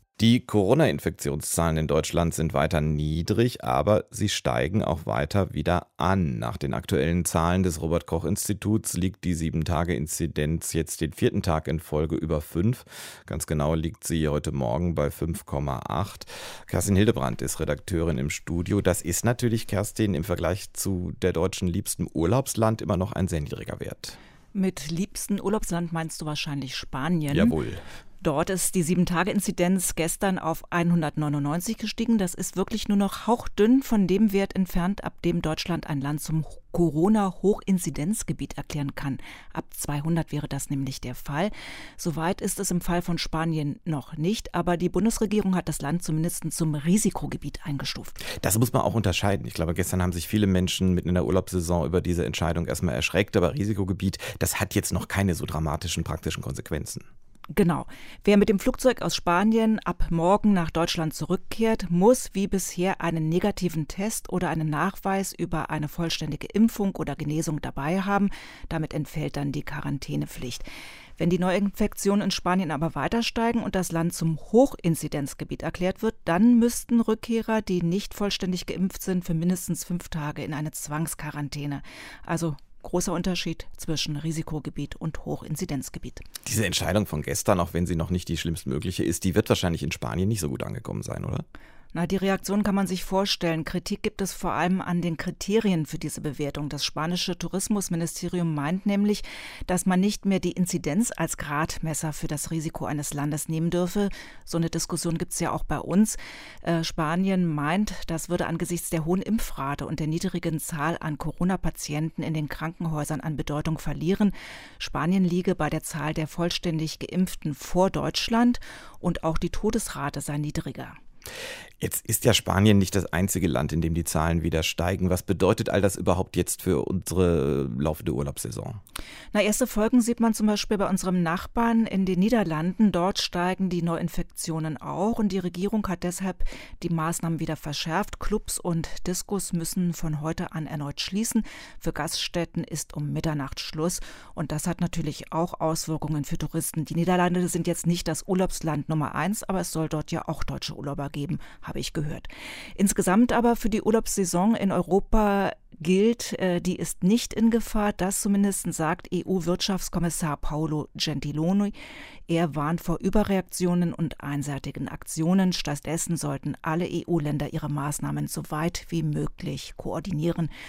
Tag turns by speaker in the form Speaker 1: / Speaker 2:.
Speaker 1: die Corona-Infektionszahlen in Deutschland sind weiter niedrig, aber sie steigen auch weiter wieder an. Nach den aktuellen Zahlen des Robert Koch Instituts liegt die 7-Tage-Inzidenz jetzt den vierten Tag in Folge über 5. Ganz genau liegt sie heute Morgen bei 5,8. Kerstin Hildebrand ist Redakteurin im Studio. Das ist natürlich, Kerstin, im Vergleich zu der deutschen liebsten Urlaubsland immer noch ein sehr niedriger Wert.
Speaker 2: Mit liebsten Urlaubsland meinst du wahrscheinlich Spanien.
Speaker 1: Jawohl.
Speaker 2: Dort ist die 7-Tage-Inzidenz gestern auf 199 gestiegen. Das ist wirklich nur noch hauchdünn von dem Wert entfernt, ab dem Deutschland ein Land zum Corona-Hochinzidenzgebiet erklären kann. Ab 200 wäre das nämlich der Fall. Soweit ist es im Fall von Spanien noch nicht, aber die Bundesregierung hat das Land zumindest zum Risikogebiet eingestuft.
Speaker 1: Das muss man auch unterscheiden. Ich glaube, gestern haben sich viele Menschen mitten in der Urlaubssaison über diese Entscheidung erstmal erschreckt, aber Risikogebiet, das hat jetzt noch keine so dramatischen praktischen Konsequenzen.
Speaker 2: Genau. Wer mit dem Flugzeug aus Spanien ab morgen nach Deutschland zurückkehrt, muss wie bisher einen negativen Test oder einen Nachweis über eine vollständige Impfung oder Genesung dabei haben. Damit entfällt dann die Quarantänepflicht. Wenn die Neuinfektionen in Spanien aber weiter steigen und das Land zum Hochinzidenzgebiet erklärt wird, dann müssten Rückkehrer, die nicht vollständig geimpft sind, für mindestens fünf Tage in eine Zwangsquarantäne. Also großer Unterschied zwischen Risikogebiet und Hochinzidenzgebiet.
Speaker 1: Diese Entscheidung von gestern, auch wenn sie noch nicht die schlimmstmögliche ist, die wird wahrscheinlich in Spanien nicht so gut angekommen sein, oder?
Speaker 2: Na, die Reaktion kann man sich vorstellen. Kritik gibt es vor allem an den Kriterien für diese Bewertung. Das spanische Tourismusministerium meint nämlich, dass man nicht mehr die Inzidenz als Gradmesser für das Risiko eines Landes nehmen dürfe. So eine Diskussion gibt es ja auch bei uns. Äh, Spanien meint, das würde angesichts der hohen Impfrate und der niedrigen Zahl an Corona-Patienten in den Krankenhäusern an Bedeutung verlieren. Spanien liege bei der Zahl der vollständig Geimpften vor Deutschland und auch die Todesrate sei niedriger.
Speaker 1: Jetzt ist ja Spanien nicht das einzige Land, in dem die Zahlen wieder steigen. Was bedeutet all das überhaupt jetzt für unsere laufende Urlaubssaison?
Speaker 2: Na, erste Folgen sieht man zum Beispiel bei unserem Nachbarn in den Niederlanden. Dort steigen die Neuinfektionen auch und die Regierung hat deshalb die Maßnahmen wieder verschärft. Clubs und Diskos müssen von heute an erneut schließen. Für Gaststätten ist um Mitternacht Schluss und das hat natürlich auch Auswirkungen für Touristen. Die Niederlande sind jetzt nicht das Urlaubsland Nummer eins, aber es soll dort ja auch deutsche Urlauber geben habe ich gehört. Insgesamt aber für die Urlaubssaison in Europa gilt, äh, die ist nicht in Gefahr. Das zumindest sagt EU-Wirtschaftskommissar Paolo Gentiloni. Er warnt vor Überreaktionen und einseitigen Aktionen. Stattdessen sollten alle EU-Länder ihre Maßnahmen so weit wie möglich koordinieren.